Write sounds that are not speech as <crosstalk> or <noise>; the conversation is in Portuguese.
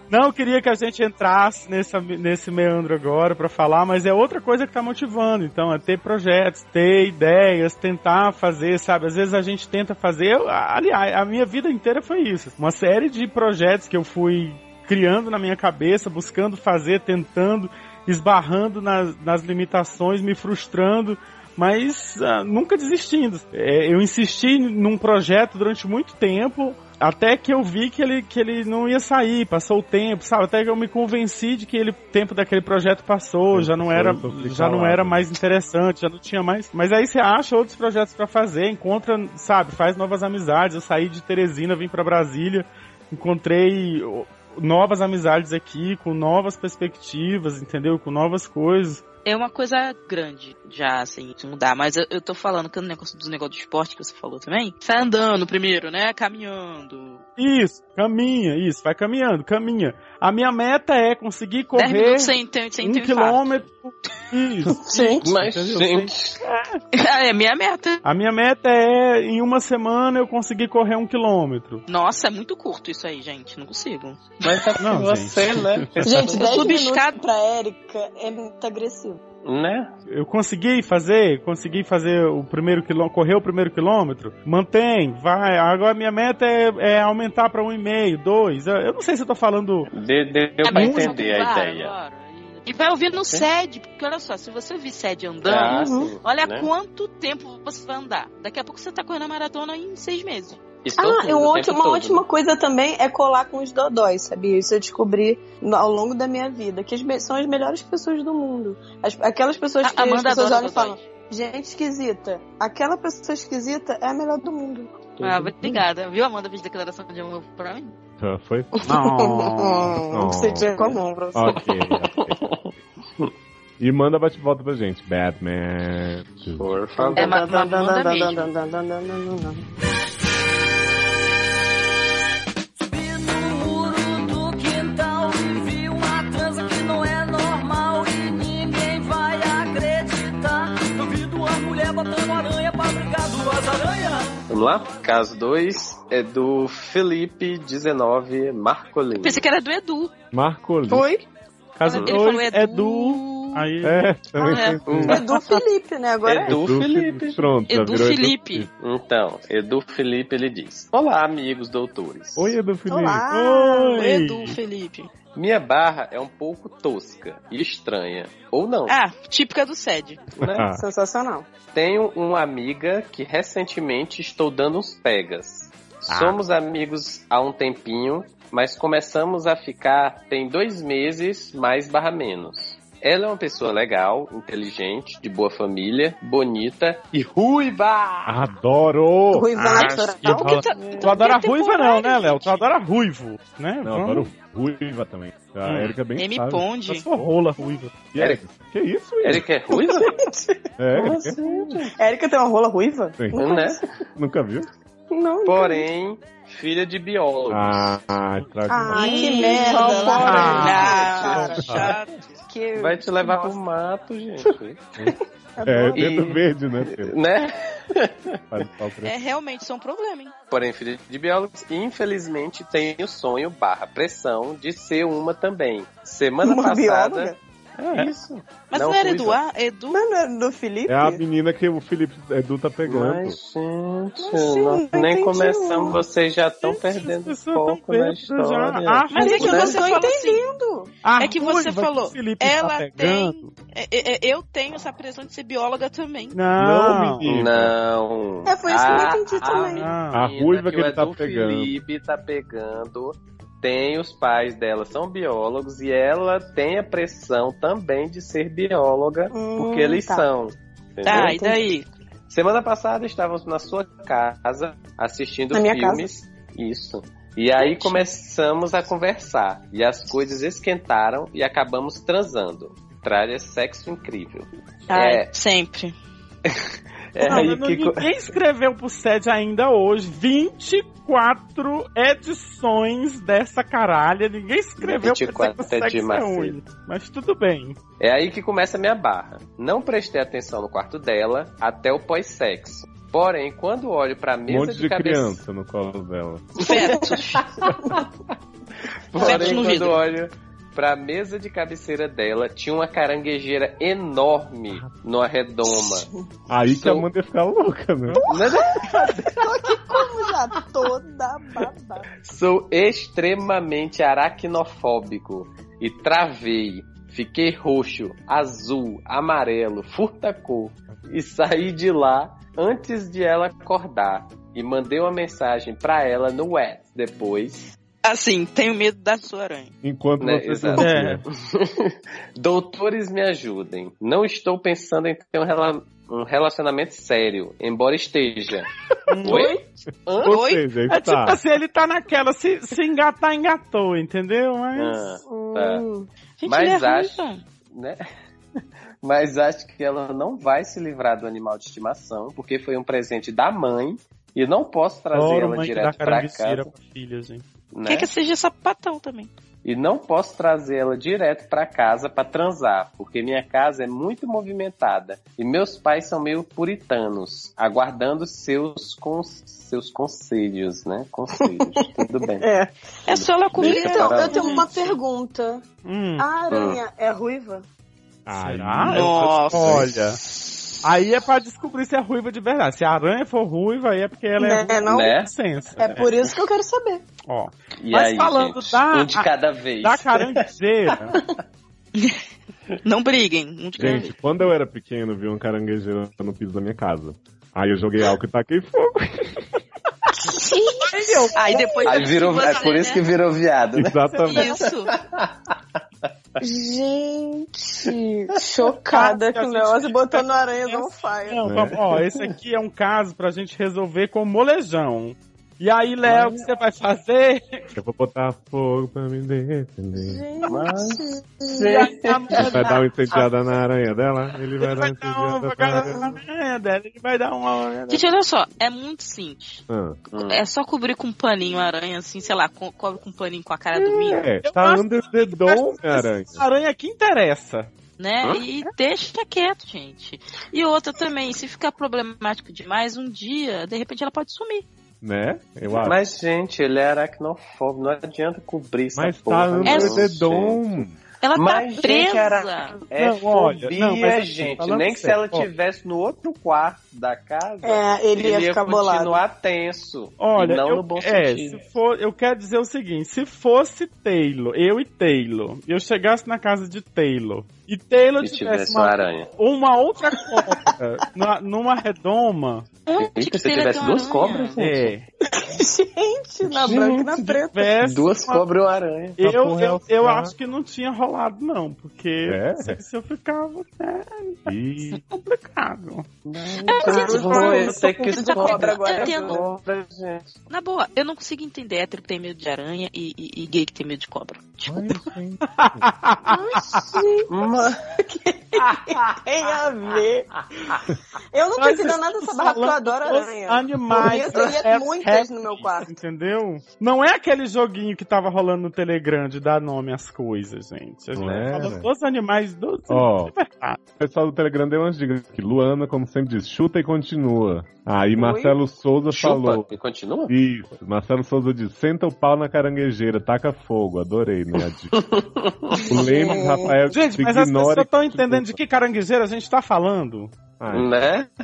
não eu queria que a gente entrasse nessa, nesse meandro agora para falar, mas é outra coisa que tá motivando. Então, é ter projetos, ter ideias, tentar fazer, sabe? Às vezes a gente tenta fazer. Eu, aliás, a minha vida inteira foi isso. Uma série de projetos que eu fui criando na minha cabeça, buscando fazer, tentando, esbarrando nas, nas limitações, me frustrando. Mas ah, nunca desistindo. É, eu insisti num projeto durante muito tempo, até que eu vi que ele, que ele não ia sair, passou o tempo, sabe? Até que eu me convenci de que ele, o tempo daquele projeto passou, Eu já não sou- era, eu sou já não era calado. mais interessante, já não tinha mais. Mas aí você acha outros projetos pra fazer, encontra, sabe, faz novas amizades. Eu saí de Teresina, vim pra Brasília, encontrei o- novas amizades aqui, com novas perspectivas, entendeu? Com novas coisas. É uma coisa grande, já, assim, de mudar. Mas eu, eu tô falando que no negócio do negócio do esporte que você falou também. Sai andando primeiro, né? Caminhando. Isso, caminha, isso, vai caminhando, caminha. A minha meta é conseguir 10 correr minutos sem ter, sem um ter um infarto. <laughs> quilômetro. Isso. Gente, mas entendeu? gente. É minha meta. A minha meta é, em uma semana, eu conseguir correr um quilômetro. Nossa, é muito curto isso aí, gente. Não consigo. Mas é Não, não, você, né? Gente, 10 Subescada. minutos pra Érica é muito agressivo. né? Eu consegui fazer, consegui fazer o primeiro quilômetro, correr o primeiro quilômetro, mantém, vai. Agora minha meta é, é aumentar pra um e meio, dois. Eu- Eu não sei se eu <laughs> tô falando. De, de, deu É pra bom, entender a claro, ideia. claro. E vai ouvir É. no Sim. SED, porque olha só, se você ouvir SED andando, Ah, sim, Uhum. olha né? quanto tempo você vai andar. Daqui a pouco você tá correndo a maratona em seis meses. Estou Ah, é ouvindo um o ótimo, tempo uma todo. né? ótima coisa também é colar com os dodóis, sabia? Isso eu descobri no- ao longo da minha vida, que as me- são as melhores pessoas do mundo. As- aquelas pessoas que A Amanda as pessoas adora olham e os falam, dodóis. gente esquisita, aquela pessoa esquisita é a melhor do mundo. Ah, obrigada. Viu, Amanda, fez declaração de amor pra mim? Já Ah, foi? Não precisa dizer comum, professor. Ok. aceito. E manda bate-volta pra gente, Batman. Por favor. É, mas- mas manda mesmo. Subi no muro do quintal e vi uma trança que não é normal e ninguém vai acreditar. Eu vi duas mulheres botando aranha pra brigar duas aranhas. Vamos lá? Caso 2 é do Felipe19 Marcolin. Pensei que era do Edu. Marcolin. Foi Caso Ele falou 2 Edu. é do. Aí. É, também Ah, é. pensei. Edu Felipe, né? Agora é. Edu Felipe. Pronto, já Edu virou Felipe. Então, Edu Felipe ele diz: Olá, amigos doutores. Oi, Edu Felipe. Olá, Oi. Hum. Edu Felipe. Minha barra é um pouco tosca e estranha. Ou não, Ah, típica do SED. né? Ah, Sensacional. Tenho uma amiga que recentemente estou dando uns pegas. Somos amigos há um tempinho, mas começamos a ficar tem dois meses, mais barra menos. Ela é uma pessoa legal, inteligente, de boa família, bonita e ruiva! adoro! Ruiva ah, natural. que rola. tá- Tu adora tem ruiva, não, né, temporário, Léo? gente. Tu adora ruivo, né? Não, Vamos- adoro ruiva também. A Hum. Erika bem M. sabe. Tá Pond. sua rola ruiva. E Erika? Que isso, Erika? Erika é ruiva? <laughs> É, Como Erika? assim, gente? Érica tem uma rola ruiva? Sim. Né? Nunca viu? Não. Porém, filha de biólogo. Ah, ah, trago. Ah, que Ih, merda. não Ah, pode. Chato. que... Vai te levar pro mato, <laughs> gente. tá é, Adoro. dedo E- verde, né? Pedro? né? Faz pau pra- É realmente isso é um problema, hein? Porém, filha de biólogo, infelizmente tenho o sonho barra pressão de ser uma também. Semana Uma passada. bióloga? É isso. Mas não, era ruiva. Eduard, Edu? ah? Mas não é do Felipe? É a menina que o Felipe Edu tá pegando. Mas, gente, Mas, sim, nós não nem entendi começamos, um. vocês já estão Gente, perdendo as um pessoas tão pouco na perdidas já. história. Ah, Mas é que né? Eu você não tô tá fala assim, entendendo. Ah, É que você ruiva falou, o Felipe está ela pegando. tem. é, é, é, eu tenho essa pressão de ser bióloga também. Não, Ah. Não, menino. Não. É, foi isso que eu A- entendi também. não. A menina ruiva que o ele tá Edu pegando. Felipe tá pegando. Tem os pais dela, são biólogos, e ela tem a pressão também de ser bióloga, porque Hum, eles tá. são. Entendeu? Tá, e daí? Semana passada estávamos na sua casa assistindo Na minha filmes. Isso. E aí começamos a conversar. E as coisas esquentaram e acabamos transando. contrária, sexo incrível. Ai, É. Sempre. É Não, aí não- que. co- Ninguém escreveu pro SED ainda hoje. 24 edições dessa caralha. Ninguém escreveu pra dizer 24 que o sexo é de macete. único. Mas tudo bem. É aí que começa a minha barra. Não prestei atenção no quarto dela até o pós-sexo. Porém, quando olho pra Um mesa monte de cabeça. criança no colo dela. Fetos. Sexo Porém, no quando vidro. olho pra mesa de cabeceira dela, tinha uma caranguejeira enorme numa redoma. é Aí que a Sou- Amanda ia ficar louca, né? Tô aqui como já toda babada. Sou extremamente aracnofóbico e travei. Fiquei roxo, azul, amarelo, furta-cor e saí de lá antes de ela acordar. E mandei uma mensagem pra ela no Whats depois. Assim, tenho medo da sua aranha. Enquanto Né, você exato. dormia. Doutores, me ajudem. Não estou pensando em ter um, rela- um relacionamento sério, embora esteja. Oi? Hã? Ou Oi? seja, É tipo está. assim, ele tá naquela. Se, se engatar, engatou, entendeu? Mas. Ah, Hum. Gente, Mas ele é ruim, acho- cara. né? Mas acho que ela não vai se livrar do animal de estimação, porque foi um presente da mãe e não posso trazer Ora, ela mãe que dá direto pra carambiceira casa, pra filha, assim. gente. né? Quer que seja sapatão também. E não posso trazer ela direto pra casa pra transar, porque minha casa é muito movimentada e meus pais são meio puritanos, aguardando seus cons- seus conselhos, né? Conselhos. Tudo bem. É. É só ela comer. Deixa <laughs> Então, Separado. eu tenho uma pergunta. Hum. A aranha é ruiva? Ai, Será? Nossa. Olha. Aí é pra descobrir se é ruiva de verdade. Se a aranha for ruiva, aí é porque ela é Né, ruiva não? Né? com senso. É por isso que eu quero saber. Ó, E Mas aí, falando gente, da- um de cada vez. da caranguejeira. <laughs> Não briguem. Um de cada Gente, quando eu era pequeno, vi uma caranguejeira no piso da minha casa. Aí eu joguei álcool e taquei fogo. vez. Aí depois. Aí virou, você, é por isso que né? virou <laughs> viado, né? Exatamente. Isso. <laughs> Gente, chocada com o negócio botando aranha não faz. Não, né? vamos, ó, esse aqui é um caso pra gente resolver com molejão. E aí, Léo, o que você vai <laughs> fazer? Eu vou botar fogo pra me defender. Mas- E aí, a mulher Vai dar uma incendiada na aranha dela? Ele vai Ele dar uma incendiada vai dar uma na vagada aranha. na aranha dela, ele vai dar uma. Gente, olha só. É muito simples. Ah, Hum. É só cobrir com um paninho a aranha, assim, sei lá, co cobre com um paninho com a cara do milho, É, Eu tá acho under the dome, assim, aranha. A aranha que interessa. né? Hã? E deixa quieto, gente. E outra também, se ficar problemático demais, um dia, de repente ela pode sumir. Né? Eu acho. Mas, gente, ele é aracnofóbico. Não adianta cobrir essa Mas porra. é tá under não, the gente. dome. Ela Mas, tá gente, presa. era- É Não, olha, fobia, não, mas assim, gente. falando Nem que se sério, ela ó. estivesse no outro quarto da casa, É, ele ia ficar bolado. continuar tenso. Olha, e não eu, no bom é, sentido. se for, eu quero dizer o seguinte: se fosse Taylor, eu e Taylor, eu chegasse na casa de Taylor e Taylor Se tivesse tivesse uma uma, aranha. uma outra cobra <laughs> na- numa redoma, tipo, Onde Eita, que se ele tivesse tem duas aranha? cobras, gente. é, <laughs> Gente, na branca e na preta. tivesse Duas uma cobras e uma aranha. Eu, Papo reto, eu, eu tá? acho que não tinha rolado, não, porque É? se, se eu ficava até Ih, complicado. É, Você é que de cobra agora. Eu entendo. cobra, gente. Na boa, eu não consigo entender hétero que tem medo de aranha e, e- e gay que tem medo de cobra. Desculpa. olha, gente. Mas- Tem a ver. Eu não tô Mas entendendo nada dessa barra porque eu adoro Os aranha. animais. é, Eu teria as muitas répteis, no meu quarto. Entendeu? Não é aquele joguinho que tava rolando no Telegram de dar nome às coisas, gente. A gente Não era? fala dos animais dos. Ó. <laughs> de verdade. O pessoal do Telegram deu umas dicas aqui. Luana, como sempre diz, chuta e continua. Aí Marcelo Souza falou. Chupa. E continua? Isso, Marcelo Souza diz, senta o pau na caranguejeira, taca fogo, adorei, né? a <laughs> dica. o Leme, Rafael, diz, Gente, mas as pessoas ignora estão que- tá entendendo de que caranguejeira a gente tá falando. Ah, Né?